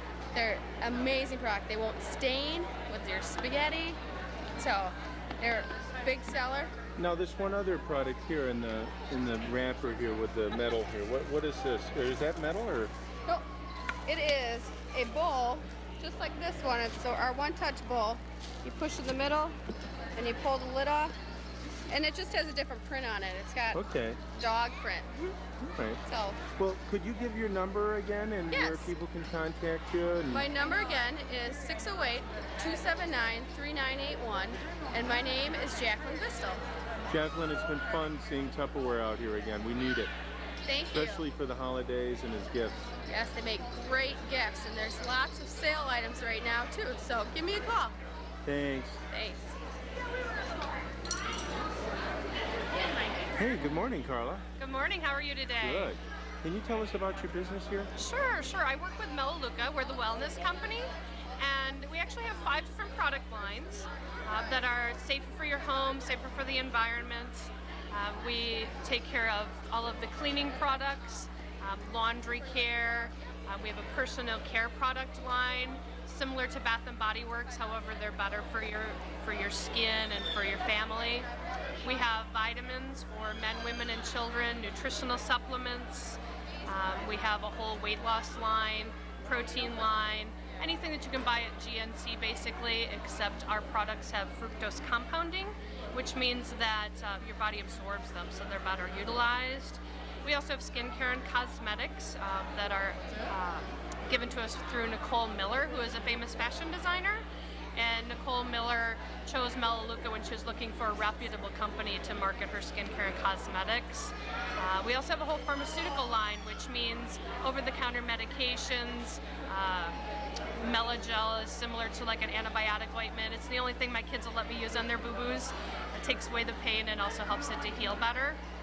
They're amazing product. They won't stain with your spaghetti. So they're a big seller. Now, this one other product here in the in the wrapper here with the metal here. What what is this? Or is that metal or? Nope. It is a bowl, just like this one. It's so our one-touch bowl. You push in the middle, and you pull the lid off, and it just has a different print on it. It's got Okay. dog print. All right. So Well, could you give your number again and where Yes. people can contact you? And, my number again is 608-279-3981, and my name is Jacqueline Bistel. Jacqueline, it's been fun seeing Tupperware out here again. We need it, Thank especially for the holidays and as gifts. you. Yes, they make great gifts, and there's lots of sale items right now too. So give me a call. Thanks. Thanks. Hey, good morning, Carla. Good morning. How are you today? Good. Can you tell us about your business here? Sure, sure. I work with Melaleuca. We're the wellness company, and we actually have five different product lines uh, that are safer for your home, safer for the environment. Uh, we take care of all of the cleaning products, um, laundry care. Uh, we have a personal care product line similar to Bath and Body Works. However, they're better for your for your skin and for your family. We have vitamins for men, women, and children, nutritional supplements. Um, we have a whole weight loss line, protein line, anything that you can buy at GNC basically, except our products have fructose compounding, which means that uh, your body absorbs them so they're better utilized. We also have skincare and cosmetics um, that are uh, given to us through Nicole Miller, who is a famous fashion designer. And Nicole Miller chose Melaleuca when she was looking for a reputable company to market her skincare and cosmetics. Uh, we also have a whole pharmaceutical line, which means over the counter medications. Uh, Melagel is similar to like an antibiotic ointment. It's the only thing my kids will let me use on their boo boos. It takes away the pain and also helps it to heal better.